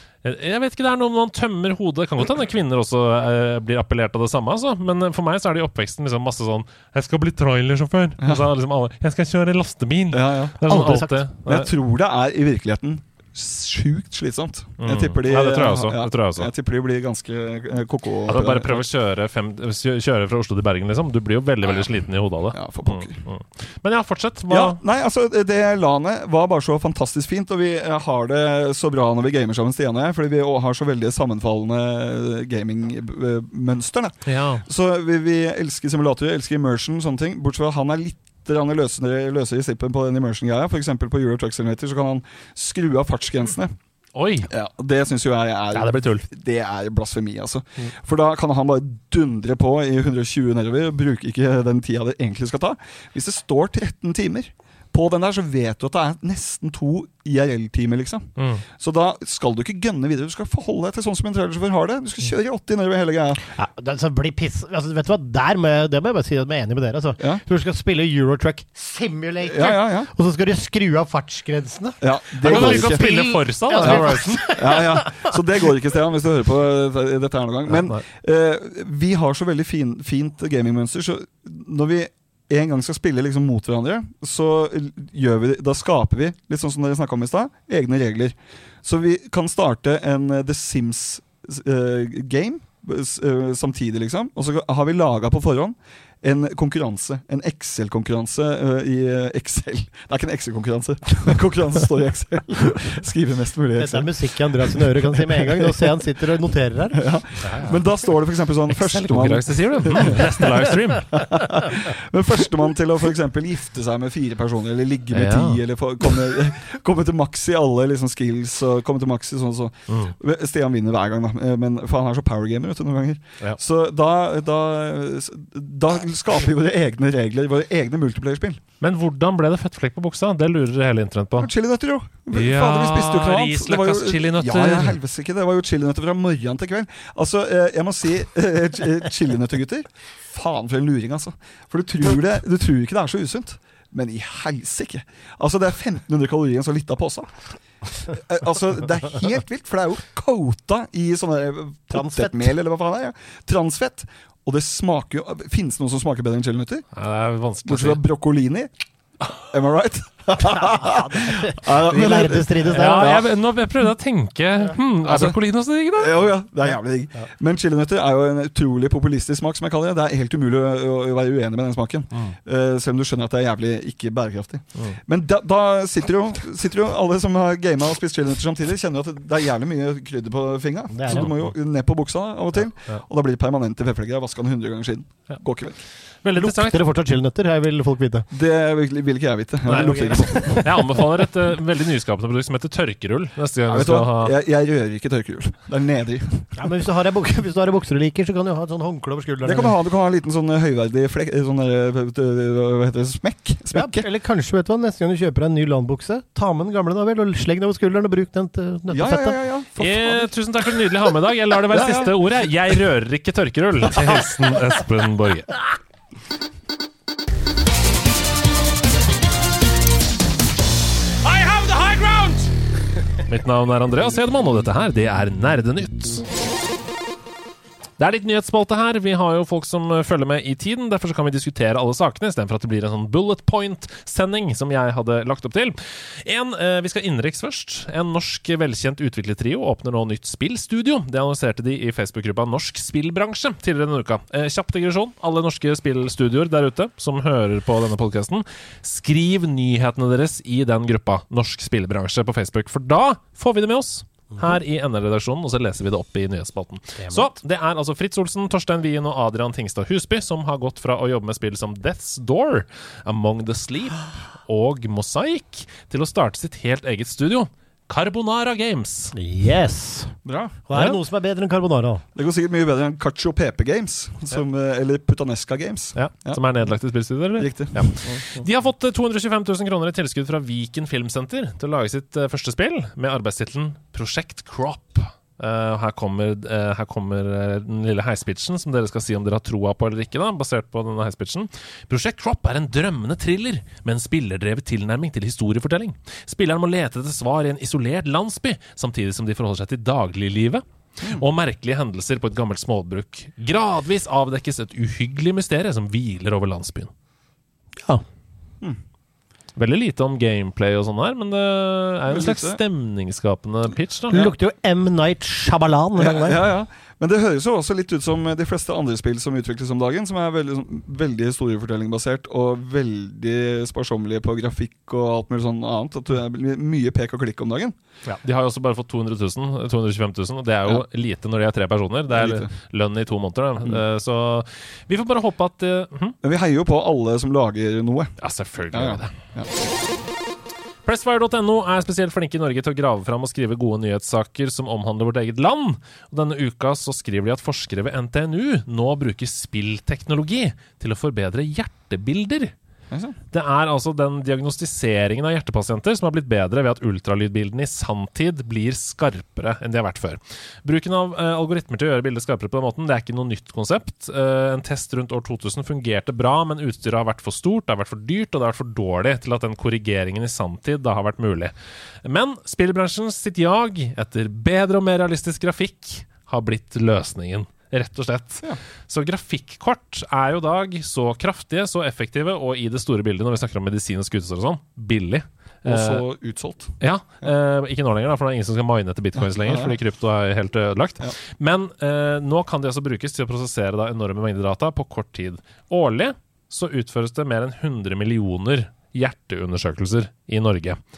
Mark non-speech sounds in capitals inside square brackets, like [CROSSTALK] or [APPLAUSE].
jeg vet ikke, Det er noe man tømmer hodet. Det kan godt hende kvinner også eh, blir appellert av det samme. Altså. Men eh, for meg så er det i oppveksten liksom masse sånn 'Jeg skal bli trailersjåfør'. Og så er liksom alle 'Jeg skal kjøre lastebil'. Ja, ja. Det er sånn Aldri sagt. Men jeg tror det er i virkeligheten sjukt slitsomt. Jeg Mm. tipper de Ja, det tror jeg også. Det tror jeg også. Jeg tipper de blir ganske eh, ko-ko. Altså, bare prøv å kjøre, fem, kjøre fra Oslo til Bergen, liksom. Du blir jo veldig veldig sliten i hodet av det. Ja, for pokker. Mm, mm. Men ja, fortsett. Hva? Ja, nei, altså Det landet var bare så fantastisk fint, og vi eh, har det så bra når vi gamer sammen, Stian og jeg, fordi vi har så veldig sammenfallende gamingmønster. da. Ja. Så vi, vi elsker simulatorer, elsker immersion, sånne ting. Bortsett fra at han er litt grann løsere, løsere i sippen på den immersion-greia. Eksempel på Euro Truck Simulator så kan han skru av fartsgrensene. Oi! Ja, Det syns jo jeg er Ja, det blir tull. Det er blasfemi, altså. For da kan han bare dundre på i 120 nedover bruke ikke den tida det egentlig skal ta. Hvis det står 13 timer på den der, så vet du at det er nesten to IRL-timer, liksom. Mm. Så da skal du ikke gønne videre. Du skal forholde deg til sånn som en trailersjåfør har det. Du skal kjøre i 80 nedover hele greia. Ja, det, blir piss, altså, vet du hva, der må jeg, det må jeg bare si at jeg er enig med dere. Altså. Ja. Du skal spille Eurotruck Simulator, Ja, ja, ja. og så skal du skru av fartsgrensene. ja Det går ikke ikke. spille Forsa, da. Ja, [LAUGHS] Ja, ja. Så det går ikke, Stian, hvis du hører på eh, dette her noen gang. Men eh, vi har så veldig fin, fint gamingmønster, så når vi en gang skal spille liksom mot hverandre, så gjør vi, da skaper vi, litt sånn som dere snakka om i stad, egne regler. Så vi kan starte en eh, The Sims-game samtidig, liksom. Og så har vi laga på forhånd en konkurranse. En Excel-konkurranse eh, i eh, Excel. Det er ikke en Excel-konkurranse. Men konkurranse står i Excel. [LAUGHS] Skrive mest mulig i Excel. Dette er musikk i Andreas sine ører, kan si med en gang. Nå ser jeg han sitter og noterer her. Men da står det eksempel sånn Excel-konkurranse, sier du? Mm, Neste livestream. [LAUGHS] Men førstemann til å eksempel gifte seg med fire personer, eller ligge med Ja. ti, eller komme, komme til maks i alle liksom, skills, og komme til maks i sånn og sånn. Mm. Stian vinner hver gang, da. Men, for han er så powergamer vet du, noen ganger. Ja. Så da, da, da skaper våre egne regler, våre egne multiplayer-spill. Men hvordan ble det fettflekk på buksa? Det lurer hele internett på. Chilinøtter, jo! Ja, Risløkkas chilinøtter. Ja, helvete ikke. Det var jo chilinøtter fra morgen til kveld. Altså, eh, jeg må si eh, eh, chilinøtter, gutter. Faen for en luring, altså. For du tror, det, du tror ikke det er så usunt. Men i helsike! Altså, det er 1500 kalorier i en så lita pose. Altså, det er helt vilt, for det er jo coata i sånne potetmel, eller hva faen det er. Ja. Transfett. Og det smaker jo Finnes det noe som smaker bedre enn chilinøtter? Er Bortsett fra broccolini. Am I right? Ja, Vi lærde strides der. Ja, Ja, jeg, nå jeg prøvde jeg å tenke hmm, Er Altså- brokkolini også digg, da? Jo, ja, det er jævlig digg. Men chilinøtter er jo en utrolig populistisk smak, som jeg kaller det. Det er helt umulig å, å være uenig med den smaken. Eh, selv om du skjønner at det er jævlig ikke bærekraftig. Men da, da sitter, jo, sitter jo alle som har gama og spist chilinøtter samtidig, kjenner jo at det er jævlig mye krydder på fingra. Er Så du må jo ned på buksa av og til. Ja. Og da blir det permanente fettflekker. Jeg har vaska den 100 ganger siden. Ja. Går ikke vekk. Veldig interessant. Lukter det fortsatt chilinøtter? Her vil folk vite. Det vil, vil ikke jeg vite. Nei, sånn. Jeg anbefaler et uh, veldig nyskapende produkt som heter tørkerull. Neste gang Ja, vi skal ha Jeg, jeg rører ikke tørkerull. Det er nedrig. Ja, men hvis du har ei buk [LAUGHS] hvis du har ei bukse du liker, så kan du ha et sånn håndkle over skulderen. Det kan du ha. Du kan ha en liten sånn høyverdig flekk, sånn der, hva heter det, smekk. Ja, eller kanskje, vet du hva, neste gang du kjøper deg en ny landbukse, ta med den gamle da vel, og slegg den over skulderen og bruk den til Ja, ja, nøttefettet. ja, ja. Eh, tusen takk for en nydelig ha-med-dag. Jeg lar det være Ja, ja. siste ordet. Jeg rører ikke tørkerull. Hilsen Espen Borge. Mitt navn er Andreas Hedman, og dette her, det er Nerdenytt. Det er litt nyhetsspalte her. Vi har jo folk som eh, følger med i tiden. Derfor kan vi diskutere alle sakene, istedenfor at det blir en sånn bullet point-sending som jeg hadde lagt opp til. En, eh, Vi skal innenriks først. En norsk velkjent utviklertrio åpner nå nytt spillstudio. Det annonserte de i Facebook-gruppa Norsk spillbransje tidligere denne uka. Eh, kjapp digresjon. Alle norske spillstudioer der ute som hører på denne podkasten, skriv nyhetene deres i den gruppa Norsk spillbransje på Facebook, for da får vi det med oss her i NR-redaksjonen, og så leser vi det opp i nyhetsspalten. Så det er altså Fritz Olsen, Torstein Wien og Adrian Tingstad Husby som har gått fra å jobbe med spill som Death's Door, Among the Sleep og Mosaic til å starte sitt helt eget studio. Carbonara Games. Yes! Bra. Og er Ja. det noe som er bedre enn carbonara? Det går sikkert mye bedre enn Cacio Pepe Games. Som, eh, Eller Putanesca Games. Ja, Ja. Som er nedlagt i spillstudio, eller? Riktig. Ja. De har fått eh, 225 000 kroner i tilskudd fra Viken Filmsenter til å lage sitt eh, første spill, med arbeidstittelen Prosjekt Crop. Eh, her kommer, uh, her kommer eh, den lille heispitchen, som dere skal si om dere har troa på eller ikke. da, basert på denne heispitchen. Prosjekt Crop er en drømmende thriller med en spillerdrevet tilnærming til historiefortelling. Spilleren må lete etter svar i en isolert landsby, samtidig som de forholder seg til dagliglivet og merkelige hendelser på et gammelt småbruk. Gradvis avdekkes et uhyggelig mysterium som hviler over landsbyen. Ja. Veldig lite om gameplay og sånn her, men det er jo en slags stemningsskapende pitch. da Det lukter jo M. Night Shyamalan. Ja, ja, ja. Men det høres jo også litt ut som de fleste andre spill som utvikles om dagen, som er veldig, sånn, veldig historiefortellingbasert og veldig sparsommelige på grafikk og alt mulig sånn annet. At det er mye pek og klikk om dagen. Ja, De har jo også bare fått 200 000, 225 000, og det er jo lite når de er tre personer. Det er lite. Mm. lønn i to måneder. da. Eh, Så vi får bare håpe at uh, hm? Men vi heier jo på alle som lager noe. Ja, selvfølgelig Ja, ja. Pressfire.no er spesielt flinke i Norge til å grave fram og skrive gode nyhetssaker som omhandler vårt eget land. Og denne uka så skriver de at forskere ved NTNU nå bruker spillteknologi til å forbedre hjertebilder. Det er altså den diagnostiseringen av hjertepasienter som har blitt bedre ved at ultralydbildene i sanntid blir skarpere enn de har vært før. Bruken av uh, algoritmer til å gjøre bildet skarpere på den måten, det er ikke noe nytt konsept. Uh, en test rundt år 2000 fungerte bra, men utstyret har vært for stort, det har vært for dyrt, og det har vært for dårlig til at den korrigeringen i sanntid da har vært mulig. Men spillbransjen sitt jag etter bedre og mer realistisk grafikk har blitt løsningen. Rett og slett. Ja. Så grafikkort er jo dag så kraftige, så effektive, og i det store bildet, når vi snakker om medisin og skuespill og sånn, billig. Og Eh, så utsolgt. ja, eh, ikke nå lenger, da, for det er ingen som skal mine etter bitcoins lenger, fordi krypto er helt ødelagt. Ja. Men eh, nå kan de altså brukes til å prosessere da, enorme mengder data på kort tid. Årlig så utføres det mer enn 100 millioner hjerteundersøkelser i Norge.